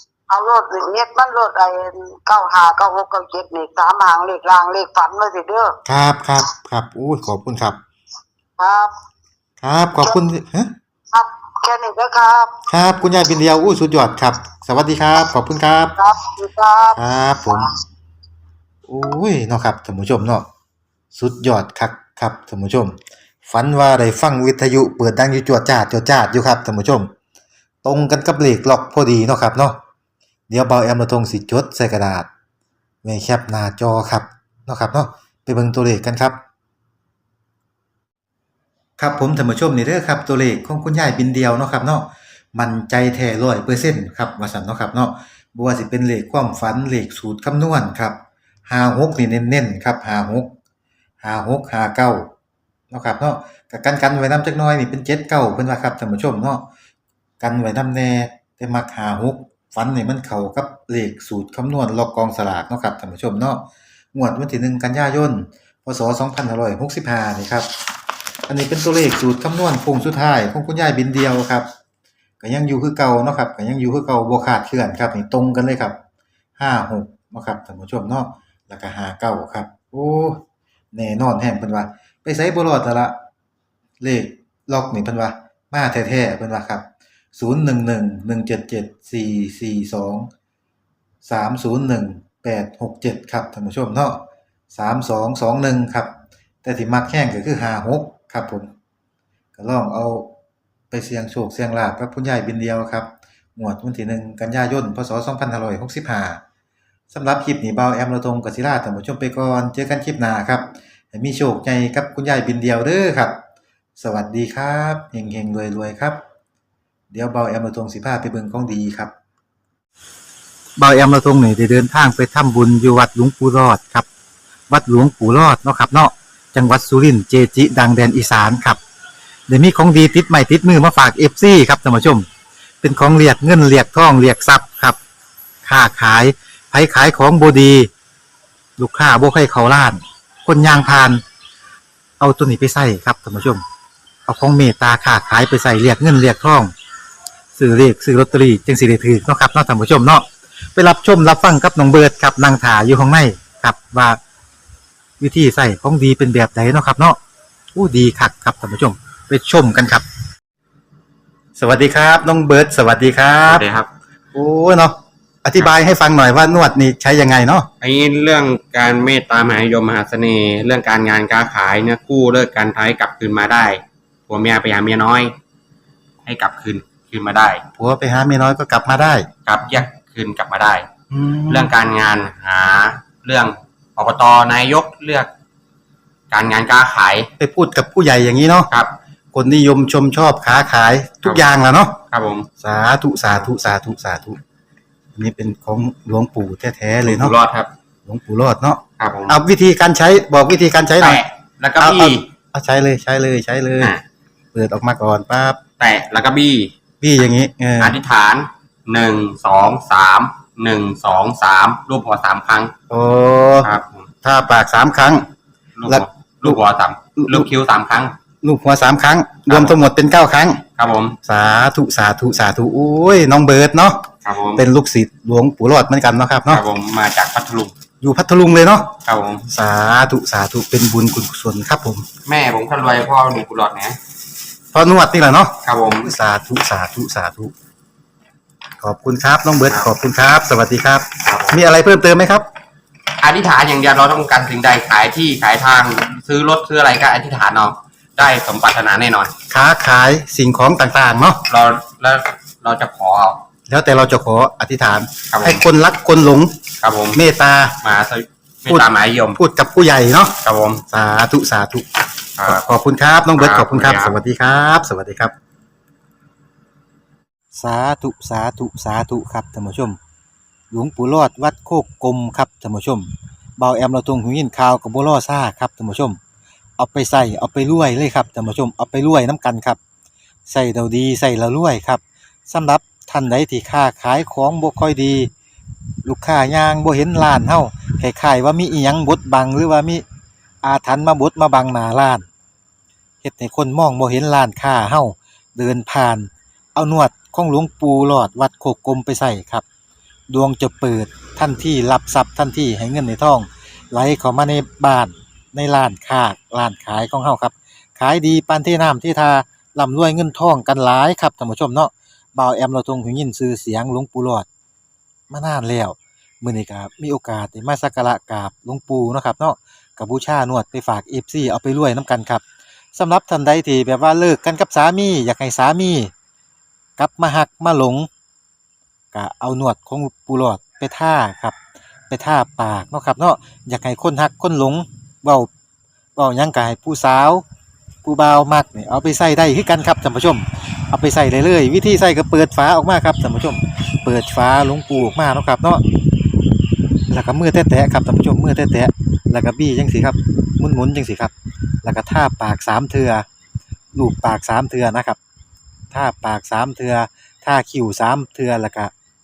เอารถเน็ตมันรถไอ้เก้าหาเก้าหกเก้าเจ็ดนี่สามหางเลขล่างเลขฝันมาสิเด้อครับครับครับอุ้ยขอบคุณครับ ครับ ครับขอบคุณฮะครับแค่นี้ก็ครับ ครับคุณยายบินเดียวอู้สุดยอดครับ สวัสดีครับ ขอบคุณครับ ครับสวัสดีครับ ครับผมโอ้ยเนาะครับท่านผู้ชมเนาะสุดยอดคักครับท่านผู้ชม ฝันว่าได้ฟังวิทยุเปิดดังอยู่จวดจาดจวดจาดอยู่ครับท่านผู้ชม ตรงกันกับเลขล็อกพอดีเนาะครับเนาะเดี๋ยวเบาแอมมาทงสิจดใส่กระดาษไว้แคปหน้าจอครับเนาะครับเนาะไปเบิ่งตัวเลขกันครับครับผมท่านผู้ชมนี่เด้อครับตัวเลขของคุณยายบินเดียวเนาะครับเนาะมันใจแท้ร้อยเปอร์เซ็นต์ครับว่าสันเนาะครับเนาะบ่ว่าสิเป็นเลขความฝันเลขสูตรคำนวณครับ หาหกนี่เน้นๆครับหาหกหาหกหาเก้าเนาะครับเนาะกับกันกันไว้นำจักน้อยนี่เป็นเจ็ดเก้าเพิ่นว่าครับท่านผู้ชมเนาะกันไว้น้ำแน่แต่มักหาหกฝันนี่มันเข้ากับเลขสูตรคำนวณล็อกกองสลากเนาะครับท่านผู้ชมเนาะงวดวันที่หนึ่งกันยายนพศ2565นี่ครับอันนี้เป็นตัวเลขสูตรคำนวณโค้งสุดท้ายของคุณยายบินเดียวครับก็ยังอยู่คือเก่าเนาะครับก็ยังอยู่คือเก่าบ่ขาดเคลื่อนครับนี่ตรงกันเลยครับ56เนาะครับท่านผู้ชมเนาะ แล้วก็59ครับ โอ้แน่นอนแฮงเพิ่นว่าไปไสบ่รอดละเลขล็อกนี่เพิ่นว่า มาแท้ๆเพิ่นว่าครับ 0111774442 301867 ครับท่านผู้ชมเนาะ3221 ครับ แต่ที่มักแห้งก็คือ56ครับผมก็ลองเอาไปเสี่ยงโชคเสี่ยงลาภกับคุณยายบินเดียวครับงวดวันที่1กันยายนพศ2565 สำหรับคลิปนี้เบาแอมเราตงกับศิลาท่านผู้ชมไปก่อน เจอกันคลิปหน้าครับมีโชคใหญ่กับคุณยายบินเดียวเด้อครับ สวัสดีครับเฮงๆรวยๆครับ เดี๋ยวเบาแอมเราตงสิพาไปเบิ่งของดีครับเบาแอมเราตรงนี่ได้เดินทางไปทำบุญอยู่วัดหลวงปู่รอดครับ วัดหลวงปู่รอดเนาะครับเนาะจังหวัดสุรินทร์เจจิดังแดนอีสานครับเดี๋ยวมีของดีติดใหม่ติดมือมาฝากเอฟซีครับท่านผู้ชม เป็นของเรียกเงินเรียกทองเรียกทรัพย์ครับ ค้าขาย ไผขายของบดี ลูกค้าบ่ให้เขาล้าน คนยางพาน เอาตัวนี้ไปใส่ครับท่านผู้ชม เอาของเมตตาค้าขายไปใส่เรียกเงินเรียกทองซื้อซื้อเลขซื้อลอตเตอรี่จึงสิได้ถือเนาะครับเนาะท่านผู้ชมเนาะไปรับชมรับฟังกับน้องเบิร์ดครับนางถาอยู่ข้างในครับว่าวิธีใส่ของดีเป็นแบบไหนเนาะครับ เนาะอู้ดีคักครับท่านผู้ชม ไปชมกันครับ สวัสดีครับ น้องเบิร์ดสวัสดีครัครับบสวัสดีครับ โอ้เนาะ อธิบายให้ฟังหน่อยว่านวดนี่ใช้ยังไงเนาะไอ้เรื่องการเมตตามหานิยมมหาเสน่ห์เรื่องการงานการขายเนี่ยกู้เลิกการท้ายกลับคืนมาได้ผัวเมียไปหาเมียน้อย ให้กลับคืนคืนมาได้ ผัวไปหาเมียน้อยก็กลับมาได้กลับแยกคืนกลับมาได้มเรื่องการงานหาเรื่องอบตนายกเลือก การงานการขายไปพูดกับผู้ใหญ่อย่างนี้เนาะครับ คนนิยมชมชอบค้าขายทุกอย่างแหล้วเนาะครับผม สาธุสาธุสาธุสาธุ อันนี้เป็นของหลวงปู่แท้ๆเลยอยู่เนาะ รอดครับ หลวงปู่รอดเนาะ ครับผมเอาวิธีการใช้บอกวิธีการใช้หน่อย แตะแล้วก็เอาเอาบี้ เอาใช้เลยใช้เลยใช้เลย อะ เปิดออกมาก่อนปั๊บแตะแล้วก็บี้พี่อย่างนี้ เอออธิษฐานหนึ่งสองสามหนึ่งสองสามรูปหัวสามครั้งโอ้ครับผมถ้าปากสามครั้งลูกแล้หัววลูกหัวสามลูกคิ้วสามครั้ง ลูกหัวสามครั้ง รวมทั้งหมดเป็นเก้าครั้ง ครับผม สาธุสาธุสาธุโอ้ยน้องเบิร์ดเนาะ ครับผมเป็นลูกศิษย์หลวงปู่รอดเหมือนกันเนาะครับครัเนาะบผมมาจากพัทลุงอยู่พัทลุงเลยเนาะครับผมสาธุสาธุเป็นบุญคุณกุศลครับผมแม่ผมคนรวยพ่อหนุ่มกุหลาบนะพอนวดนี่แหละเนาะครับผม สาธุสาธุสาธุขอบคุณครับน้องเบิร์ดขอบคุณครับ สวัสดีครับ ครับผม มีอะไรเพิ่มเติมไหมครับ อธิษฐานอย่างเดียวเราต้องการสิ่งใดขายที่ขายทางซื้อรถซื้ออะไรก็อธิษฐานเอาได้สมปรารถนาแน่นอน ค้าขายสิ่งของต่างๆเนาะเราแล้วเราจะขอเอา แล้วแต่เราจะขออธิษฐาน ครับผม ให้คนรักคนหลงครับผมเมตตา มาสวิไม่ตามหมายยมพูดกับผู้ใหญ่เนาะครับผมสาธุสาธุ ครับ ขอบคุณครับ น้องเบิร์ตคขรับอบคุณครับขอบสคุณครับวัสดีครับ สวัสดีครับ สาธุสาธุสาธุครับท่านผู้ชม หลวงปู่รอดวัดโคกกลมครับท่านผู้ชมเบาแอมเราตรงหูยินข่าวกับบัวล่อซ่าครับท่านผู้ชม เอาไปใส่เอาไปรวยเลยครับท่านผู้ชมเอาไปรวยน้ำกันครับใส่เราดีใส่เรารวยครับสำหรับ ท่านใดที่ค้าขายของบ่ค่อยดี ลูกค้ายางบ่เห็นร้านเฮาคล้ายๆว่ามีอีหยังบดบังหรือว่ามีอาถรรพ์มาบดมาบังหน้าร้านเฮ็ดให้คนมองบ่เห็นร้านค้าเฮาเดินผ่าน เอานวดของหลวงปู่หลอดวัดโคกกลมไปใส่ครับ ดวงจะเปิดทันที่รับทรัพย์ทันที่ให้เงินในท้อง ไหลเข้ามาในบ้านในร้านค้าร้านขายของเฮาครับ ขายดีปานที่น้ำที่ทาร่ำรวยเงินทองกันหลายครับท่านผู้ชมเนาะ บ่าวแอมเราทรงหูยินชื่อเสียงหลวงปู่หลอดมานานแล้วมื้อนี้ก็มีโอกาสได้มาสักการะกราบหลวงปู่เนาะครับเนาะกับบูชานวดไปฝาก FC เอาไปรวยนํกันครับสำหรับท่านใดที่แบบว่าเลิกกันกับสามี อยากให้สามีกลับมาหักมาหลงก็เอาหนวดของปูหลอดไปท่าครับ ไปท่าปากเนาะครับเนาะอยากให้คนหักคนหลงเว้าเว้ายังกายผู้สาว ผู้บ่าวมักเนี่ยเอาไปใส่ได้คือกันครับท่านผู้ชม เอาไปใส่ได้เลย วิธีใส่ก็เปิดฝาออกมาครับท่านผู้ชม เปิดฝาหลวงปูออกมาเนาะครับเนาะแล้วก็มือแตะๆครับท่านผู้ชมมือแตะๆแล้วก็บี้จังสิครับหมุนๆจังสิครับ แล้วก็ท่าปากสามเทือลูบปากสามเทือนะครับท่าปากสามเทือท่าคิ้วสามเทือแล้วก็